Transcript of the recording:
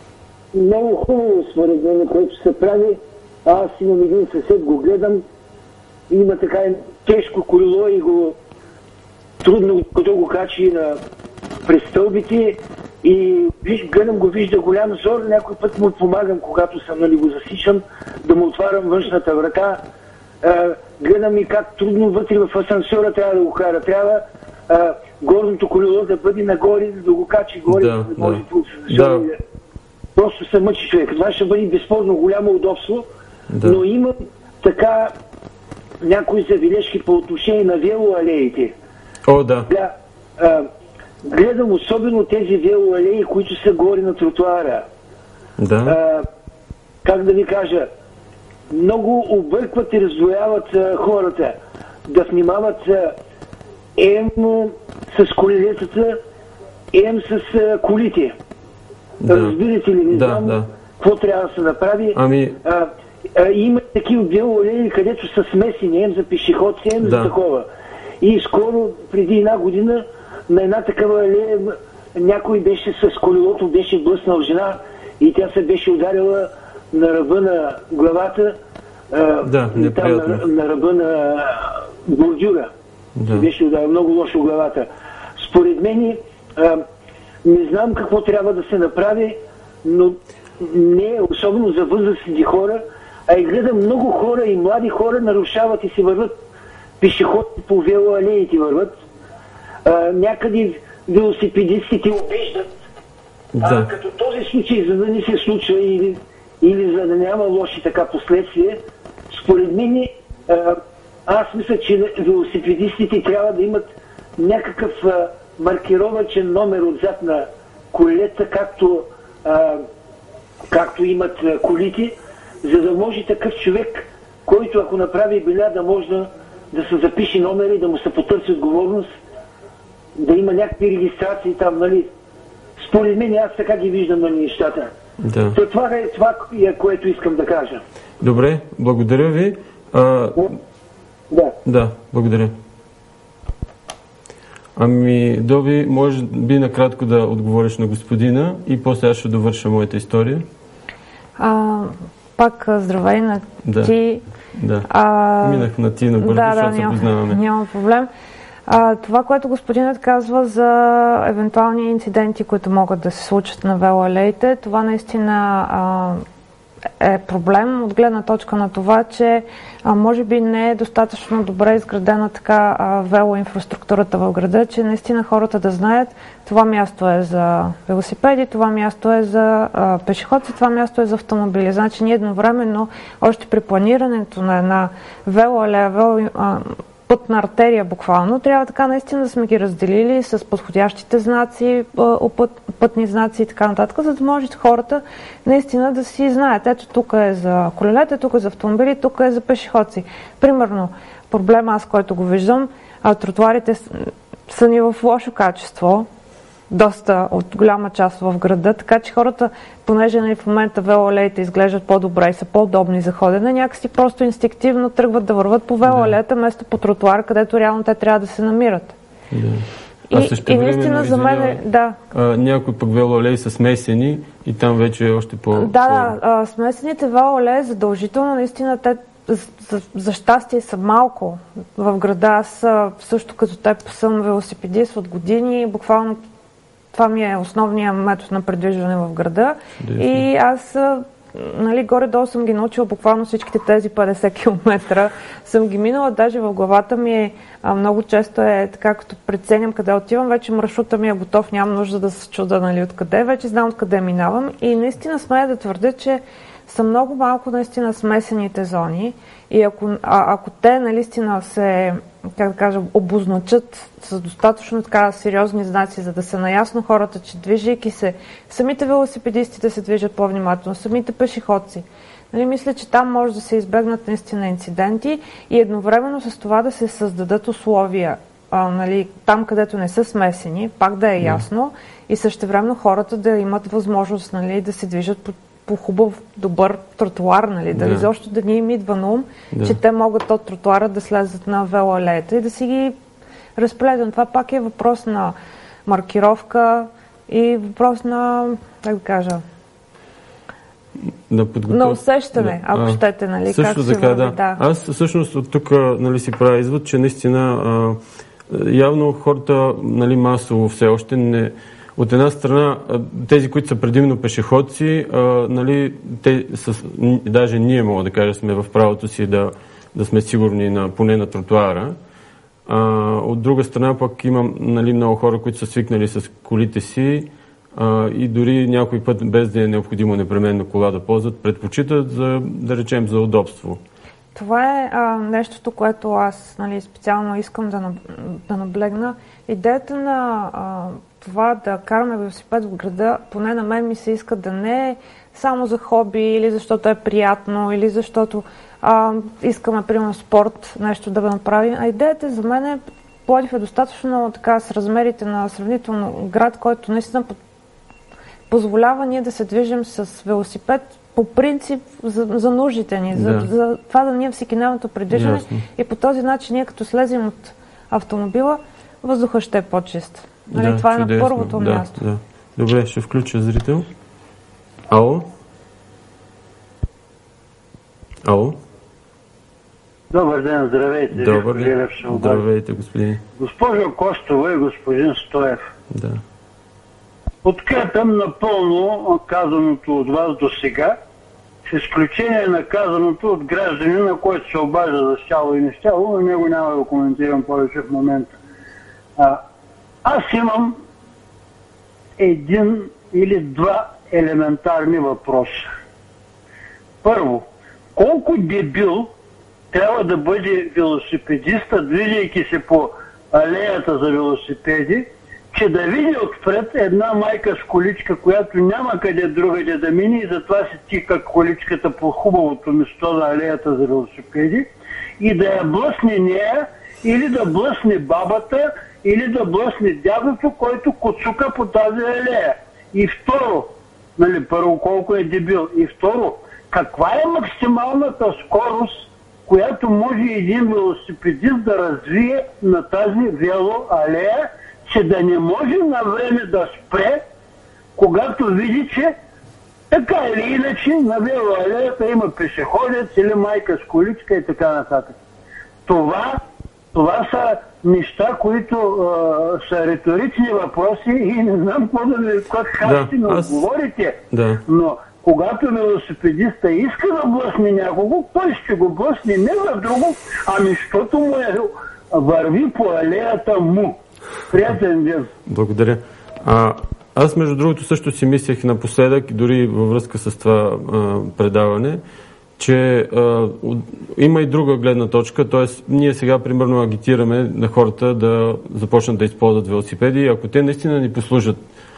много хубаво според мен, което се прави. Аз имам един съсед, го гледам, има така тежко колело и го трудно, като го качи на през стълбите и виж, гледам го, вижда голям зор, някой път му помагам, когато съм, нали, го засичам, да му отварям външната врата. А, гледам и как трудно вътре в асансьора трябва да го кара. Трябва а, горното колело да бъде нагоре, да го качи горе, да, да, да може да. да. Просто се мъчи човек. Това ще бъде безспорно голямо удобство, Да. но има така някои забележки по отношение на велоалеите. О, да. Да, а, гледам особено тези велоалеи, които са горе на тротуара. Да. А, как да ви кажа, много объркват и раздвояват а, хората. Да внимават а, ем с колелетата, ем с колите. Да. Разбирате ли? Не Да, знам да. какво трябва да се направи. Ами, А, а, има такива велоалеи, където са смесени, ем за пешеходци, ем Да. за такова. И скоро, преди една година, на една такава алея някой беше с колелото, беше блъснал жена и тя се беше ударила на ръба на главата, а, Да, там на, на ръба на бордюра. Да. Беше ударила много лошо главата. Според мен, а, не знам какво трябва да се направи, но не особено за възрастните хора, а и гледам много хора и млади хора нарушават и си върват пешеходи по велоалеите върват. А, някъде велосипедистите обиждат. Да. А, като този случай, за да не се случва или, или за да няма лоши така последствия, според мен а, аз мисля, че велосипедистите трябва да имат някакъв маркировачен номер отзад на колелета, както, а, както имат колите, за да може такъв човек, който ако направи беля, да може да, да се запише номер и да му се потърси отговорност, да има някакви регистрации там, нали? Според мен аз така ги виждам на нещата. Да. То това е това, е, което искам да кажа. Добре, благодаря ви. А, Да. да, благодаря. Ами, Доби, може би накратко да отговориш на господина и после аз ще довърша моята история. А, пак здравей на Да. ти. Да. А, Минах на ти набързо, да, да, защото се няма, познаваме. няма проблем. А, това, което господинът казва за евентуални инциденти, които могат да се случат на велоалеите, това наистина а, е проблем от гледна точка на това, че а, може би не е достатъчно добре изградена така а, велоинфраструктурата в града, че наистина хората да знаят това място е за велосипеди, това място е за а, пешеходци, това място е за автомобили. Значи ние едновременно, още при планирането на една велоалея, вело, а, пътна артерия буквално, трябва така наистина да сме ги разделили с подходящите знаци, пътни знаци и така нататък, за да може хората наистина да си знаят. Ето тук е за колелета, тук е за автомобили, тук е за пешеходци. Примерно, проблема аз, който го виждам, тротуарите са ни в лошо качество, доста от голяма част в града, така че хората, понеже нали, в момента велоалеите изглеждат по-добре и са по-удобни за ходене, някакси просто инстинктивно тръгват да върват по велоалеята, вместо по тротуара, където реално те трябва да се намират. Да. И, А и същевременно, наистина за мен е, да, А, някои пък велоалеи са смесени и там вече е още по Да, да, а, смесените велоалеи задължително, наистина те за, за, за щастие са малко в града. Аз също като теб съм велосипедист от години, буквално това ми е основният метод на предвижване в града. Чудесно. И аз нали, горе-долу съм ги научила буквално всичките тези 50 км. Съм ги минала, даже в главата ми е а, много често е така, като преценям къде отивам, вече маршрута ми е готов, нямам нужда да се чуда нали, откъде, вече знам откъде минавам и наистина смея да твърдя, че са много малко наистина смесените зони и ако, а, ако те наистина се, как да кажа, обозначат с достатъчно така сериозни знаци, за да са наясно хората, че движейки се, самите велосипедисти да се движат по-внимателно, самите пешеходци, Нали, мисля, че там може да се избегнат наистина инциденти и едновременно с това да се създадат условия а, нали, там, където не са смесени, пак да е ясно и същевременно хората да имат възможност нали, да се движат по, по хубав, добър тротуар, нали, да. Да. изобщо да ни им идва на ум, Да. че те могат от тротуара да слезат на велоалеята и да си ги разпледат. Това пак е въпрос на маркировка и въпрос на, как да кажа, на на усещане, ако А, щете, нали, Също как така, да. да. Аз всъщност от тук нали, си правя извод, че наистина а, явно хората нали, масово все още не... От една страна, тези, които са предимно пешеходци, а, нали, те с, даже ние, мога да кажа, сме в правото си да, да сме сигурни на, поне на тротуара. А, от друга страна пък имам нали, много хора, които са свикнали с колите си а, и дори някой път, без да е необходимо непременно кола да ползват, предпочитат за, да речем, за удобство. Това е а, нещото, което аз нали, специално искам да, наб- да наблегна. Идеята на а, това да караме велосипед в града, поне на мен ми се иска да не е само за хоби или защото е приятно, или защото а, искаме, примерно, спорт, нещо да го направим. А идеята за мен е, Плодив е достатъчно така с размерите на сравнително град, който наистина по- позволява ние да се движим с велосипед по принцип за, за нуждите ни, за, Да. за това да ние всекидневното придвижване Ясно. и по този начин ние като слезем от автомобила, въздуха ще е по-чист. Нали, Да, това е чудесно. на първото да, място. Да. Добре, ще включа зрител. Ало? Ало? Добър ден, здравейте. Добър ден. Здравейте, господин. Госпожо Костова и господин Стоев, Да. подкрепям напълно казаното от вас до сега, с изключение на казаното от гражданина, който се обажда за щяло и нещяло, но него няма да го коментирам повече в момента. А, аз имам един или два елементарни въпроса. Първо, колко дебил трябва да бъде велосипедиста, движейки се по алеята за велосипеди, че да види отпред една майка с количка, която няма къде другаде да мине и затова се тика количката по хубавото место на алеята за велосипеди и да я блъсне нея или да блъсне бабата или да блъсне дядото, който коцука по тази алея. И второ, нали, първо колко е дебил. И второ, каква е максималната скорост, която може един велосипедист да развие на тази велоалея, че да не може на време да спре, когато види, че така или иначе на велоалеята има пешеходец или майка с количка и така нататък. Това, това са неща, които а, са риторични въпроси и не знам какво да ви, как Да, ще ми аз- отговорите, Да. но когато велосипедиста иска да блъсне някого, той ще го блъсне не за друго, ами защото му е върви по алеята му. Приятен ден! Благодаря. А, аз, между другото, също си мислех напоследък, дори във връзка с това а, предаване, че а, има и друга гледна точка, т.е. ние сега, примерно, агитираме на хората да започнат да използват велосипеди ако те наистина ни послужат